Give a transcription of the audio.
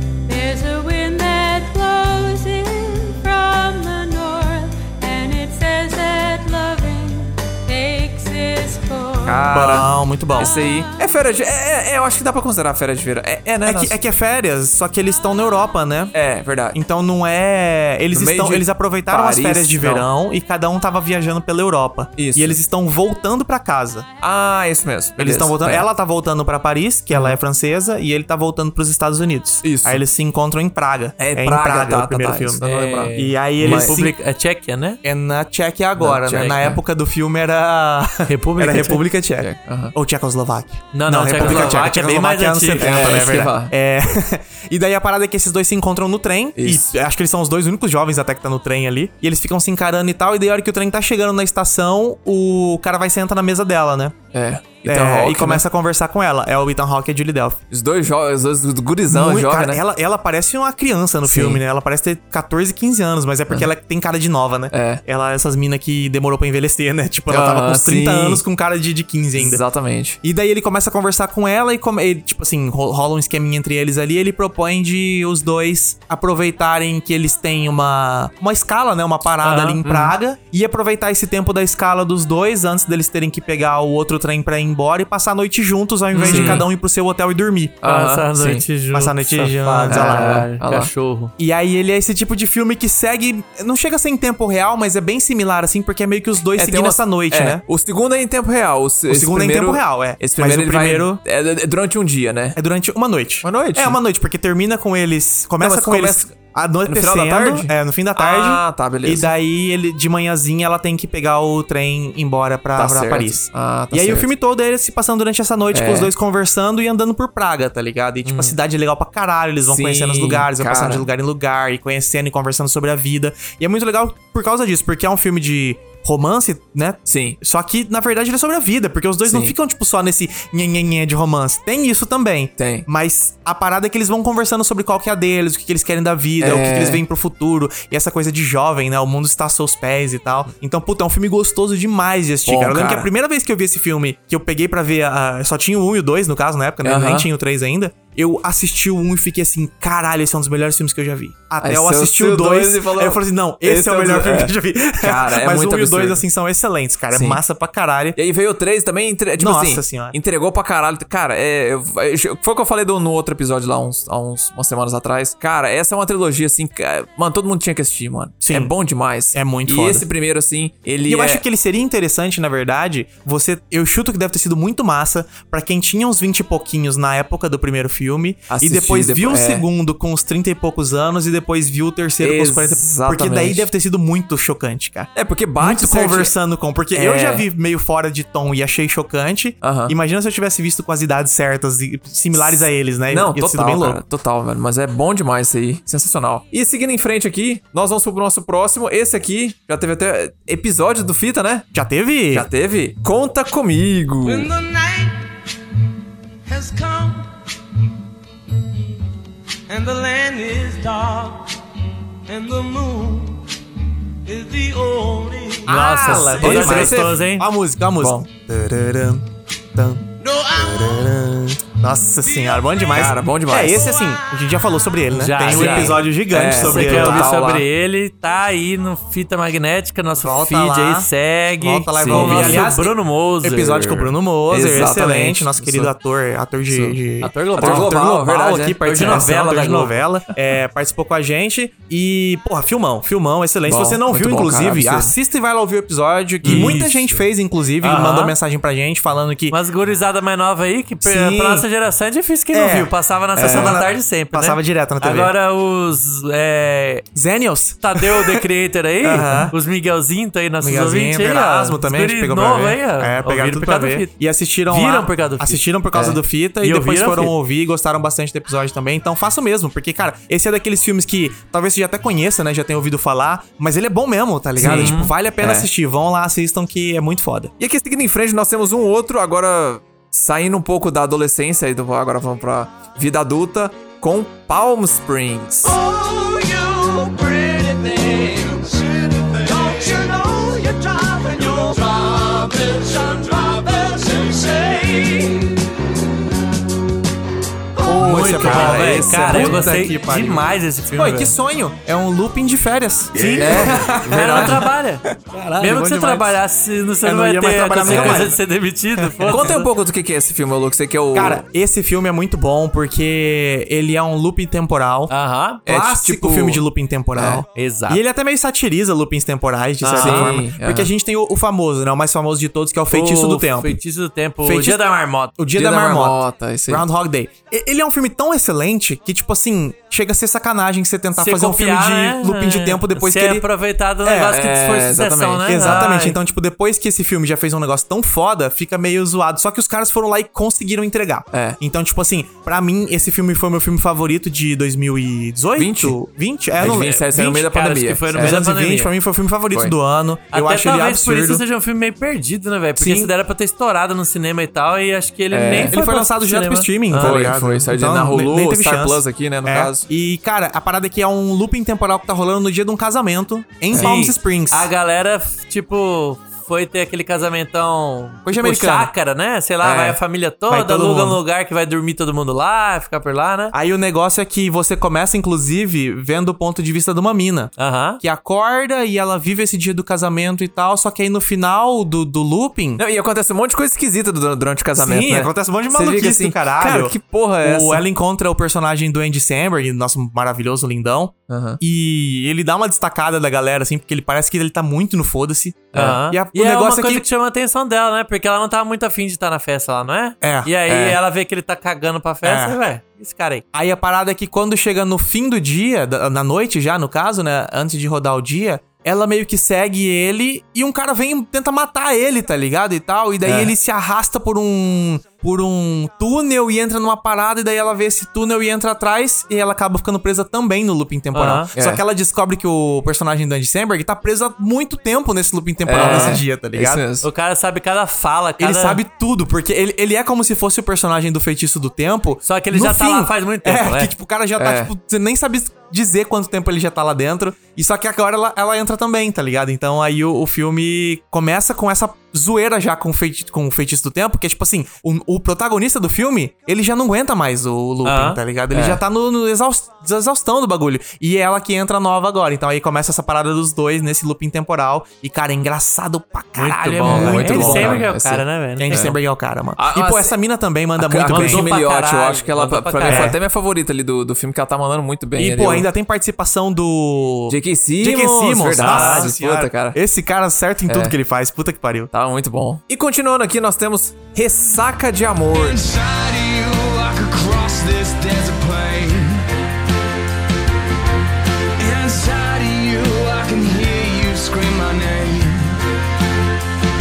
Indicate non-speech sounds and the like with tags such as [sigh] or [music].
There's a wind that blows in from the north, and it says that loving takes its course. Ah. Cara, bom, muito bom. esse aí. É férias de. É, é, é, eu acho que dá pra considerar férias de verão. É, é né? É que, é que é férias, só que eles estão na Europa, né? É, verdade. Então não é. Eles No meio estão. de Eles aproveitaram as Paris, férias de não. verão e cada um tava viajando pela Europa. Isso. E eles estão voltando pra casa. Ah, isso mesmo. Eles beleza. estão voltando. Tá. Ela tá voltando pra Paris, que ela é francesa, e ele tá voltando pros Estados Unidos. Isso. Aí eles se encontram em Praga. É, Praga, tá, é o tá, primeiro tá, filme. isso eu não lembrava. E aí eles Eles se- public... É Tchequia, né? É na Tchequia agora, Na né? Tchequia. Na época do filme era República era Tcheca. [laughs] República Tcheca. Tcheca, aham. Ou Tchecoslováquia. Não, não, Tchecoslováquia é bem mais Tchecoslováquia anos antiga. 70, né, É, isso que eu ia verdade. falar. É. [laughs] E daí a parada é que esses dois se encontram no trem. Isso. E acho que eles são os dois únicos jovens até que tá no trem ali. E eles ficam se encarando e tal. E daí a hora que o trem tá chegando na estação, o cara vai sentar na mesa dela, né? É. É, Ethan Hawke, e né? começa a conversar com ela. É o Ethan Hawke e a Julie Delphi. Os dois jovens, os dois gurizão Muito- jovem, cara, é né? ela, ela parece uma criança no Sim. Uhum. filme, né? Ela parece ter 14, 15 anos, mas é porque ela tem cara de nova, né? É. Ela é essas minas que demorou pra envelhecer, né? [laughs] Tipo, ela tava Ah, com uns 30 sim. anos com cara de, de 15 ainda. Exatamente. E daí ele começa a conversar com ela e, come- ele, tipo assim, ro- rola um esqueminha entre eles ali. Ele propõe de os dois aproveitarem que eles têm uma, uma escala, né? Uma parada Ah, ali em Praga. E aproveitar esse tempo da escala dos dois antes deles terem que pegar o outro trem pra ir embora e passar a noite juntos ao invés de cada um ir pro seu hotel e dormir. Passar É, a Sim. noite junto. Passar a noite juntos. safado. É. olha lá. Caralho, olha lá. Cachorro. E aí ele é esse tipo de filme que segue. Não chega a ser em tempo real, mas é bem similar, assim, porque é meio que os dois tem seguindo uma- essa noite, é, né? O segundo é em tempo real. O, esse segundo é em tempo real, é. Esse Mas primeiro, o ele vai- primeiro- é, é durante um dia, né? É durante uma noite. Uma noite? É, uma noite, porque termina com eles. Começa mas com começa- eles anoitecendo. no final da tarde? É, no fim da tarde. Ah, tá, beleza. E daí, ele, de manhãzinha, ela tem que pegar o trem e ir embora pra, Tá pra certo. Paris. Ah, tá e aí o certo. filme todo é eles se passando durante essa noite, com os dois conversando e andando por Praga, tá ligado? E tipo, a cidade é legal pra caralho, eles vão Uhum. Sim, conhecendo os lugares, vão cara. passando de lugar em lugar, e conhecendo e conversando sobre a vida. E é muito legal por causa disso, porque é um filme de romance, né? Sim. Só que, na verdade, ele é sobre a vida, porque os dois não Sim. ficam, tipo, só nesse nhenhenhen de romance. Tem isso também. Tem. Mas a parada é que eles vão conversando sobre qual que é a deles, o que, que eles querem da É. vida, o que, que eles veem pro futuro. E essa coisa de jovem, né? O mundo está aos seus pés e tal. Então, puta, é um filme gostoso demais de assistir, Bom, cara. Eu lembro cara. que a primeira vez que eu vi esse filme, que eu peguei pra ver, a- só tinha o 1 e o 2, no caso, na época, né? Nem Aham. tinha o 3 ainda. Eu assisti o 1 e fiquei assim, caralho, esse é um dos melhores filmes que eu já vi. Até Aí eu você assisti o assistiu o 2 dois e falou, eu falei assim, não, esse, é o melhor filme que eu já vi. Cara, é Mas muito o 1 e o 2, absurdo. assim, são excelentes, cara. É Sim. massa pra caralho. E aí veio o 3 também, entre, tipo Nossa assim, Senhora. entregou pra caralho. Cara, é, eu- eu- foi o que eu falei do- no outro episódio lá, uns, há uns, umas semanas atrás. Cara, essa é uma trilogia, assim, que, é, mano, todo mundo tinha que assistir, mano. Sim. É bom demais. É muito E foda. esse primeiro, assim, ele E eu é- acho que ele seria interessante, na verdade, você. Eu chuto que deve ter sido muito massa pra quem tinha uns 20 e pouquinhos na época do primeiro filme. Assistir e depois viu depois- o é. segundo com os 30 e poucos anos e depois viu o terceiro com os 40 Porque daí Exatamente. deve ter sido muito chocante, cara. É, porque bate Muito certinho. conversando com. Porque eu É. já vi meio fora de tom e achei chocante. Aham. Imagina se eu tivesse visto com as idades certas e similares a eles, né? Não, Ia ter total, sido bem louco. cara, total, velho. Mas é bom demais isso aí. Sensacional. E seguindo em frente aqui, nós vamos pro nosso próximo. Esse aqui já teve até episódio do Fita, né? Já teve? Já teve? Conta comigo. When the night has come and the land is dark and the moon is the only Nossa, Ah, ah, bom coisa demais. gostosa, hein? A música, a música. é Bom. Tararam, tam. no I Nossa senhora, bom demais. Cara, bom demais. É, esse assim, a gente já falou sobre ele, né? Já, Tem um já. episódio gigante É, sobre Você ele. quer ouvir Tá lá. sobre ele? Tá aí no Fita Magnética, nosso Volta feed lá. aí, segue. Volta lá e Sim. vamos ouvir. Nosso Aliás, Bruno Moser. Um Episódio com o Bruno Moser, Exatamente. excelente, nosso querido Isso. ator, ator de, de- Ator global. ator Ator global, global, verdade, aqui, né? participou Ator de novela ator da de Globo. novela, é, participou com a gente e, porra, filmão, filmão, excelente. Bom, Se você não muito viu, bom, cara, inclusive, absurdo. assista e vai lá ouvir o episódio que muita Isso. gente fez, inclusive, Aham. mandou mensagem pra gente falando que Mas gurizada mais nova aí, que pra, Sim. pra nossa geração é difícil que É. não viu. Passava na sessão da Passava na- tarde sempre, né? passava direto na TV. Agora os... É, Zenials Tadeu The Creator aí, Aham. os Miguelzinho tá aí, nossos Miguelzinho, ouvintes aí, ó. Erasmo Os também, a gente guri pegou novo pra ver. aí, ó. é, pegaram Ouviram tudo por pra causa do ver. Fita. E assistiram lá, Viram por causa do Fita. Assistiram por causa É. do Fita e, E depois ouviram foram Fita. ouvir e gostaram bastante do episódio também. Então faça o mesmo, porque, cara, esse é daqueles filmes que talvez você já até conheça, né? Já tenha ouvido falar, mas ele é bom mesmo, tá ligado? Sim. Tipo, vale a pena É. assistir. Vão lá, assistam que é muito foda. E aqui seguindo em frente, nós temos um outro, agora saindo um pouco da adolescência, e do- agora vamos pra vida adulta, com Palm Springs. Oh, you pretty thing. Don't you know you're driving your prohibition drivers insane? Oh, Pô, Muito esse é bom, cara, velho. esse é Cara, eu muito- gostei que pariu. demais desse filme, Pô, e velho. que sonho! É um looping de férias. Sim. É. [laughs] O cara não trabalha. Mesmo bom que você demais. trabalhasse, não- você Eu não não vai ia mais ter a trabalhar nunca consequência mais. de ser [laughs] demitido. Conta foda-se. aí um pouco do que que é esse filme, Lu, que você que é o... Cara, esse filme é muito bom porque ele é um looping temporal. Aham. É, clássico tipo- filme de looping temporal. Ah, É, exato. Ah, E ele até meio satiriza loopings temporais, de certa sim, forma. aham. Porque a gente tem o, o famoso, né? O mais famoso de todos, que é o Feitiço O do Tempo. Feitiço do Tempo. O Feitiço- Dia da Marmota. O Dia, Dia da, da Marmota. Marmota, esse aí. Groundhog Day. E- Ele é um filme tão excelente que, tipo assim, chega a ser sacanagem você tentar Você fazer um copiar, filme de né? looping de tempo depois Você que ele... aproveitar do É, um negócio que é, foi sucessão, exatamente. né? Exatamente. Ai, Então, tipo, depois que esse filme já fez um negócio tão foda, fica meio zoado. Só que os caras foram lá e conseguiram entregar. É. Então, tipo assim, pra mim, esse filme foi meu filme favorito de 2018? 20? 20? É, É eu de não 20, lembro. saiu no meio da cara, acho pandemia. que foi no É. meio da 2020, pandemia. pra mim foi o filme favorito Foi. do ano. eu Até acho ele talvez absurdo. por isso seja um filme meio perdido, né, velho? Porque Sim. É. isso dera pra ter estourado no cinema e tal, e acho que ele nem Ele foi, pra lançado direto pro cinema. streaming, Ah, tá É. foi, ligado? foi. Saiu na Hulu, nem teve Star chance. É. Plus aqui, né, no caso. E, cara, a parada aqui é um looping temporal que tá rolando no dia de um casamento em Ah, Sim. Palm Springs. A galera, f- tipo, foi ter aquele casamentão. Coisa tipo americana. chácara, né? Sei lá, É. vai a família Vai toda, todo aluga um mundo. lugar que vai dormir todo mundo lá, ficar por lá, né? Aí o negócio é que você começa, inclusive, vendo o ponto de vista de uma mina. Aham. Que acorda e ela vive esse dia do casamento e tal, só que aí no final do, do looping. Não, e acontece um monte de coisa esquisita du- durante o casamento, Sim, né? acontece um monte de Você fica maluquice assim, do caralho. Cara, que porra é o, essa? ela encontra o personagem do Andy Samberg, nosso maravilhoso lindão. Aham. E ele dá uma destacada da galera, assim, porque ele parece que ele tá muito no foda-se. Aham. E, a- E o é negócio uma é coisa que. que... chama a atenção dela, né? Porque ela não tava muito afim de estar na festa lá, não é? É, E aí é. ela vê que ele tá cagando pra festa, É. e, ué, esse cara aí. Aí a parada é que quando chega no fim do dia, da- na noite já, no caso, né? Antes de rodar o dia, ela meio que segue ele e um cara vem e tenta matar ele, tá ligado? E tal. E daí É. ele se arrasta por um. Por um túnel e entra numa parada, e daí ela vê esse túnel e entra atrás, e ela acaba ficando presa também no looping temporal. Aham. Só É. que ela descobre que o personagem do Andy Samberg tá preso há muito tempo nesse looping temporal É. nesse dia, tá É isso ligado? mesmo. O cara sabe cada fala, cada... Ele sabe tudo, porque ele, ele é como se fosse o personagem do feitiço do tempo. Só que ele no já tá lá faz muito tempo, É, né? que tipo, o cara já tá, É. tipo, você nem sabe dizer quanto tempo ele já tá lá dentro. E só que agora ela, ela entra também, tá ligado? Então aí o, o filme começa com essa zoeira já com o, feiti com o feitiço do tempo, que é tipo assim, o, o protagonista do filme, ele já não aguenta mais o looping, Aham. É. tá ligado? Ele já tá no, no exaus- exaustão do bagulho. E é ela que entra nova agora. Então aí começa essa parada dos dois nesse looping temporal. E, cara, é engraçado pra caralho. é Muito bom, muito muito bom, sempre cara. que é o Esse- cara, né, velho? Não Andy tem como. Samberg é o cara, mano. Ah, e, pô, ah, essa mina também manda muito a bem. Kim mandou pra Elliott, eu caralho, acho que ela, mandou pra, pra mim, foi caralho. até minha favorita ali do, do filme, que ela tá mandando muito bem. E, ali, pô, o- ainda tem participação do... J.K. Simmons, J.K. verdade, Nossa puta, senhora. cara. É. Esse cara certo em tudo que ele faz. Puta que pariu. Tá muito bom. E continuando aqui, nós temos Ressaca de Amor. Inside of you, I could cross this desert plain. Inside of you, I can hear you scream my name.